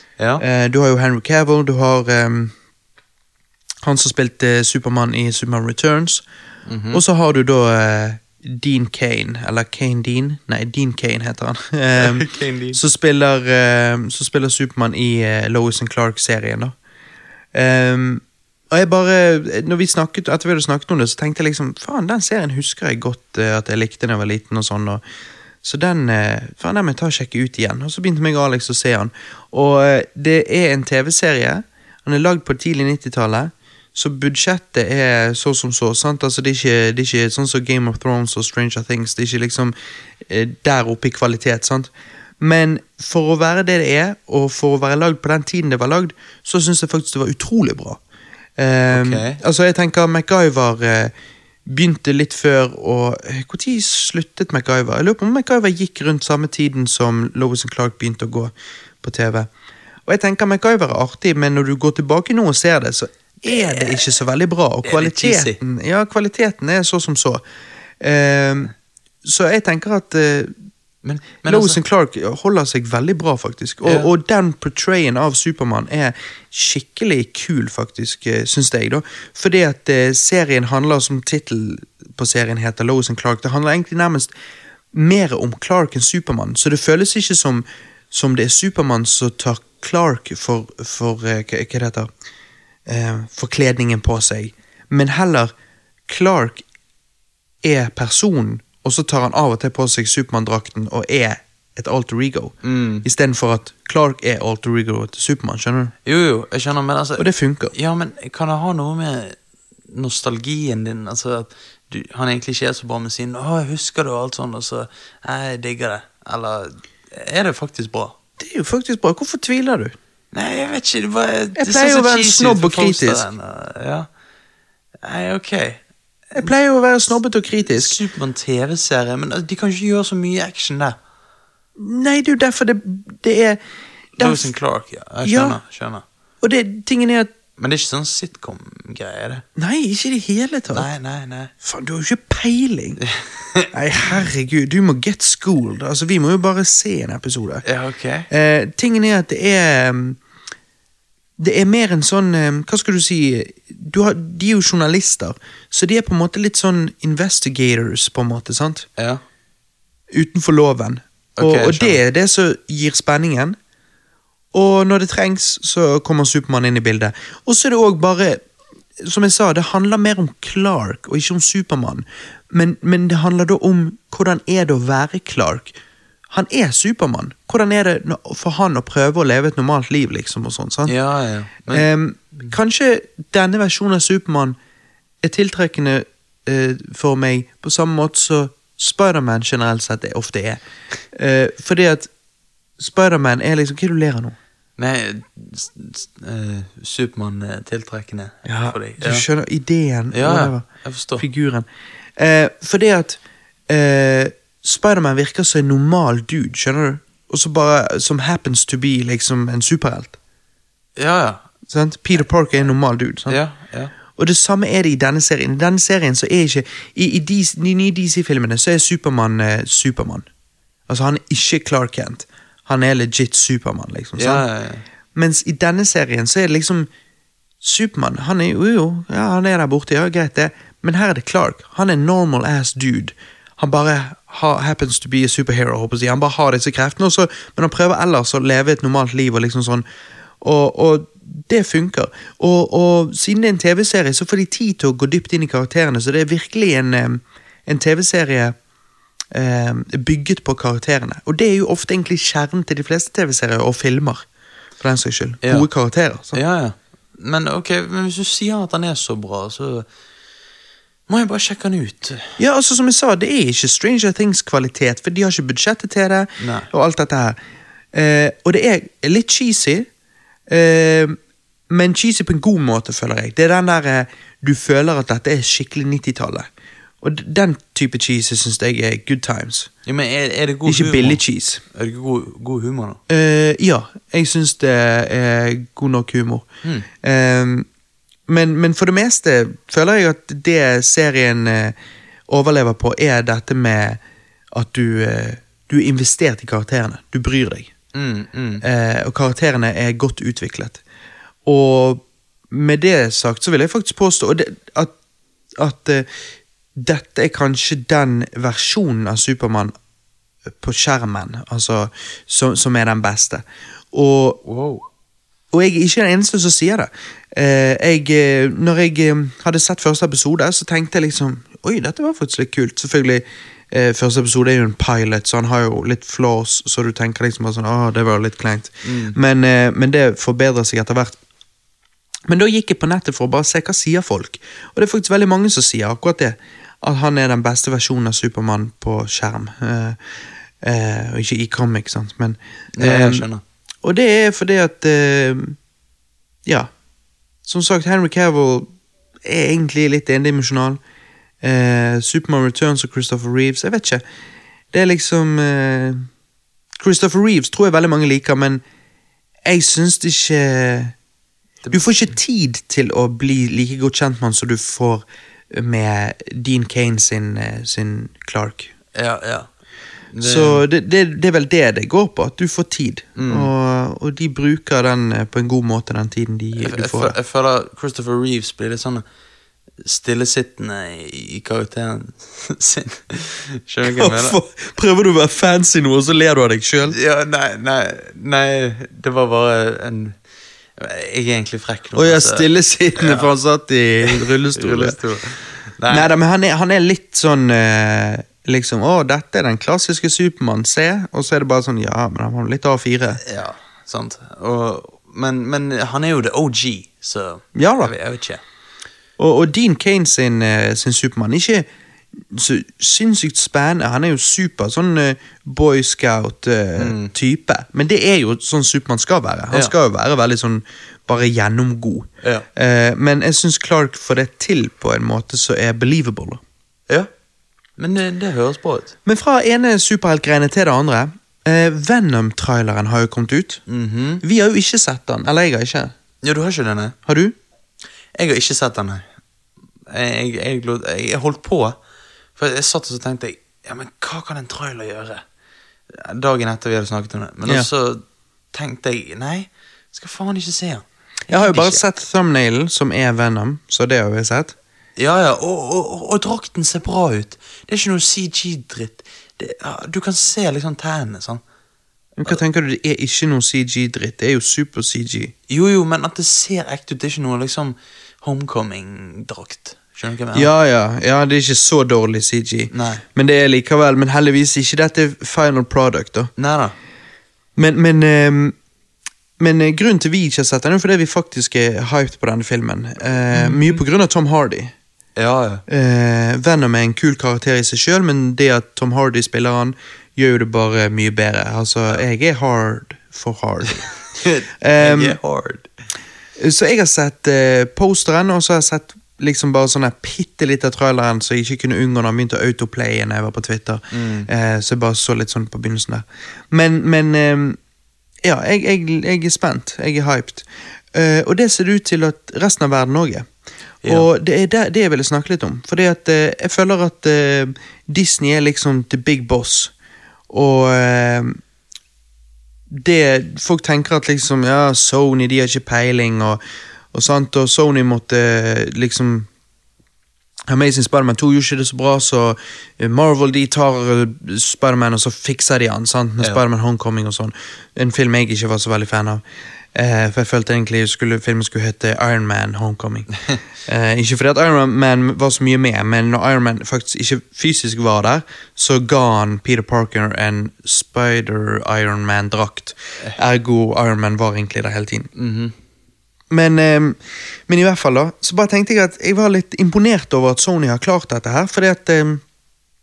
Ja. Eh, Du har jo Henry Cavill. Du har eh, han som spilte eh, Supermann i Supermann Returns. mhm. Og så har du da eh, Dean Kane, eller Kane Dean. Nei, Dean Kane heter han. Eh, Kane Dean. Så spiller, eh, så spiller Supermann i eh, Lois and Clark-serien, da. Ehm, og jeg bare, eh, når vi snakket, Etter vi hadde snakket om det, så tenkte jeg liksom Faen, den serien husker jeg godt eh, at jeg likte da jeg var liten. og sånn og, Så den eh, faen, den må jeg ta og sjekke ut igjen. Og så begynte meg og Alex å se han. Og eh, det er en TV-serie. Han er lagd på tidlig 90-tallet. Så budsjettet er så som så. sant? Altså Det er ikke, det er ikke sånn som Game of Thrones og Stranger Things. Det er ikke liksom eh, der oppe i kvalitet. sant? Men for å være det det er, og for å være lagd på den tiden det var lagd, så syns jeg faktisk det var utrolig bra. Ehm, Ok. Altså, jeg tenker MacGyver eh, begynte litt før, og eh, når sluttet MacGyver? Jeg lurer på om MacGyver gikk rundt samme tiden som Lois and Clark begynte å gå på TV. Og jeg tenker MacGyver er artig, men når du går tilbake nå og ser det, så er det ikke så veldig bra. Og Det er litt cheesy. kvaliteten, ja, kvaliteten er så som så. Ehm, så jeg tenker at eh, Men, men men Lois altså, and Clark holder seg veldig bra, faktisk. Og, Ja. og den portrayen av Supermann er skikkelig kul, faktisk, eh, syns jeg. da. Fordi at eh, serien handler, som tittelen på serien heter, Lois and Clark, det handler egentlig nærmest mer om Clark enn Supermann, så det føles ikke som, som det er Supermann som tar Clark for, for eh, hva, hva det heter eh, forkledningen på seg, men heller Clark er personen, og så tar han av og til på seg Supermann-drakten og er et alter ego, Mm. istedenfor at Clark er alter ego til Supermann, skjønner du? Jo, jo, jeg skjønner, men altså Og det funker. Ja, men kan det ha noe med nostalgien din Altså at du, han egentlig ikke er så bra med sin 'Å, jeg husker det', og alt sånt, og så 'Nei, jeg digger det'. Eller er det faktisk bra? Det er jo faktisk bra. Hvorfor tviler du? Nei, jeg vet ikke. Det bare, det ser pleier så å være en cheesy ut snobb på og kritisk. posteren, og- Ja. Nei, ok. Jeg pleier jo å være snobbete og kritisk. Supermann TV-serie, men altså, de kan ikke gjøre så mye action der. Nei, det er jo derfor det, det er Lewis derf, and Clark, ja. Jeg Ja. skjønner. skjønner. Og det, tingen er at Men det er ikke sånn sitcom-greie, er det? Nei, ikke i det hele tatt. Nei, nei, nei. Faen, du har jo ikke peiling. Nei, herregud, du må get schooled. Altså, vi må jo bare se en episode. Ja, ok. Eh, tingen er at det er mm, Det er mer en sånn eh, Hva skal du si du har, De er jo journalister, så de er på en måte litt sånn investigators, på en måte. sant? Ja. Utenfor loven. Ok, og jeg og det er det som gir spenningen. Og når det trengs, så kommer Supermann inn i bildet. Og så er det òg bare Som jeg sa, det handler mer om Clark og ikke om Supermann. Men, men det handler da om hvordan er det å være Clark. Han er Supermann. Hvordan er det nå- for han å prøve å leve et normalt liv, liksom? og sånt, sant? Ja, ja. Men, Ehm, kanskje denne versjonen av Supermann er tiltrekkende eh, for meg på samme måte som Spiderman generelt sett er- ofte er. Eh, fordi at Spiderman er liksom Hva er det du ler av nå? Nei, s- s- eh, Supermann er tiltrekkende for deg. Du skjønner ideen? Ja, whatever. ja, jeg forstår. Figuren. Eh, fordi at eh, Spiderman virker som en normal dude, skjønner du? Og så bare Som happens to be liksom en superhelt. Ja, ja. Sant? Peter Parker er en normal dude. Sant? ja, ja. Og det samme er det i denne serien. I denne serien så er ikke I, i de, de nye DC-filmene så er Supermann eh, Supermann. Altså, han er ikke Clark Kent. Han er legit Supermann, liksom. ja, sant? ja, ja. Mens i denne serien så er det liksom Supermann, han er jo, jo ja, han er der borte, ja, greit det. Men her er det Clark. Han er normal ass dude. Han bare ha, happens to be a superhero, håper jeg. å si. Han bare har disse kreftene, og så, men han prøver ellers å leve et normalt liv. Og liksom sånn. Og, og det funker. Og, og siden det er en TV-serie, så får de tid til å gå dypt inn i karakterene, så det er virkelig en, em, en TV-serie eh, bygget på karakterene. Og det er jo ofte egentlig kjernen til de fleste TV-serier og filmer. For den saks skyld. Ja. Gode karakterer. Sant? ja, ja. Men ok, men hvis du sier at han er så bra, så må jeg bare sjekke han ut. Ja, altså som jeg sa, det er ikke Stranger Things kvalitet, for de har ikke budsjettet til det, Nei. og alt dette her. Eh, og det er litt cheesy, eh, men cheesy på en god måte, føler jeg. Det er den der eh, du føler at dette er skikkelig 90-tallet. Og d- den type cheesy syns jeg er good times. Ja, men er, er det god Ikke humor? billig cheese. Er det god, god humor nå? Eh, ja, jeg syns det er god nok humor. Eh, men, men for det meste føler jeg at det serien eh, overlever på, er dette med at du, eh, du er investert i karakterene. Du bryr deg. Mm, mm. Eh, og karakterene er godt utviklet. Og med det sagt så vil jeg faktisk påstå og det, at, at eh, dette er kanskje den versjonen av Supermann på skjermen altså, som, som er den beste. Og Wow. og jeg er ikke den eneste som sier det. Eh, jeg, eh, når jeg eh, hadde sett første episode, så tenkte jeg liksom Oi, dette var faktisk litt kult. Selvfølgelig, eh, første episode er jo en pilot, så han har jo litt flaws, så du tenker liksom bare sånn Å, det var litt kleint. Men, eh, men det forbedrer seg etter hvert. Men da gikk jeg på nettet for å bare se hva sier folk. Og det er faktisk veldig mange som sier akkurat det. At han er den beste versjonen av Supermann på skjerm. Eh, eh, og ikke i comic, sant, men Ja, eh, jeg skjønner. og det er fordi at eh, Ja. Som sagt, Henry Cavill er egentlig litt endimensjonal. Eh, Superman Returns og Christopher Reeves Jeg vet ikke. Det er liksom eh, Christopher Reeves tror jeg veldig mange liker, men jeg syns det ikke Du får ikke tid til å bli like godt kjent med han som du får med Dean Kane sin, eh, sin Clark. Ja, ja. Det, Mm. Så det, det, det er vel det det går på, at du får tid. Og, og de bruker den eh, på en god måte, den tiden de, jeg, du jeg, får. føl- jeg føler Christopher Reeves blir litt sånn stillesittende i i karakteren sin. Skjønner du hva jeg mener? Hvorfor prøver du å være fancy nå, og så ler du av deg sjøl? Ja, nei, nei, nei, det var bare en Jeg er egentlig frekk nå. Å ja, altså. stillesittende, for han satt i rullestol. Rullestol. Nei, Nei, da, men han er, han er litt sånn eh, liksom, Å, dette er den klassiske Supermann, se. Og så er det bare sånn Ja, men han var jo litt A4. ja, sant. Og, men, men han er jo the OG, så Ja da. Jeg, vet- jeg vet ikke. Og, og Dean Kane sin, eh, sin Supermann ikke så sinnssykt spennende. Han er jo super sånn eh, boy Mm. scout-type. Men det er jo sånn Supermann skal være. Han Ja. skal jo være veldig sånn bare gjennomgod. Ja. Eh, men jeg syns Clark får det til på en måte som er believable. Ja. Men det, det høres bra ut. Men fra ene superheltgreiene til det andre. Eh, Venom-traileren har jo kommet ut. Vi har jo ikke sett den. Eller jeg har ikke. Ja, du har ikke denne? Har du? Jeg har ikke sett den, nei. Jeg, jeg, jeg, jeg holdt på, for jeg satt og så tenkte jeg, ja, men hva kan en trailer gjøre? Dagen etter vi hadde snakket om det. Men Ja. så tenkte jeg, nei, skal faen ikke se den. Jeg har jo bare Ikke. sett thumbnailen, som er Venom. Så det har jeg sett. Ja, ja, og, og, og, og drakten ser bra ut. Det er ikke noe CG-dritt. Det- ja, Du kan se liksom tennene, sånn. Men hva tenker du, det er ikke noe CG-dritt. Det er jo super-CG. Jo, jo, men at det ser ekte ut, det er ikke noe liksom homecoming-drakt. Skjønner du hva jeg mener? Ja, ja, ja, det er ikke så dårlig CG. Nei. Men det er likevel, men heldigvis ikke dette er final product, da. Nei da. Men, men, ehm, men eh, grunnen til vi ikke har sett den, er jo fordi vi faktisk er hyped på denne filmen. Eh, Mye på grunn av Tom Hardy. Ja, ja. Eh, Venom er en kul karakter i seg sjøl, men det at Tom Hardy spiller han, gjør jo det bare mye bedre. Altså, jeg er hard for hard. Ehm, Jeg er hard. Så jeg har sett eh, posteren, og så har jeg sett liksom bare sånn bitte litt av traileren som jeg ikke kunne unngå når han begynte å autoplaye når jeg var på Twitter. Eh, så jeg bare så litt sånn på begynnelsen der. Men, men eh, Ja, jeg, jeg, jeg er spent. Jeg er hyped. Eh, og det ser det ut til at resten av verden òg er. Ja. Og det er det, det jeg ville snakke litt om. Fordi at eh, jeg føler at eh, Disney er liksom the big boss. Og eh, det Folk tenker at liksom, ja, Sony de har ikke peiling, og, og, sant, og Sony måtte eh, liksom Amazing Spiderman 2 gjorde ikke det så bra, så eh, Marvel de tar eh, Spiderman og så fikser de han sant, med Ja. Spiderman Homecoming og sånn. En film jeg ikke var så veldig fan av. Eh, for jeg følte egentlig skulle, filmen skulle hete Iron Man Homecoming. eh, ikke fordi at Iron Man var så mye med, men når Iron Man faktisk ikke fysisk var der, så ga han Peter Parker en Spider-Iron Man-drakt. Ergo Iron Man var egentlig der hele tiden. Mm-hmm. Men, eh, men i hvert fall da, så bare tenkte jeg at jeg var litt imponert over at Sony har klart dette her, fordi at eh,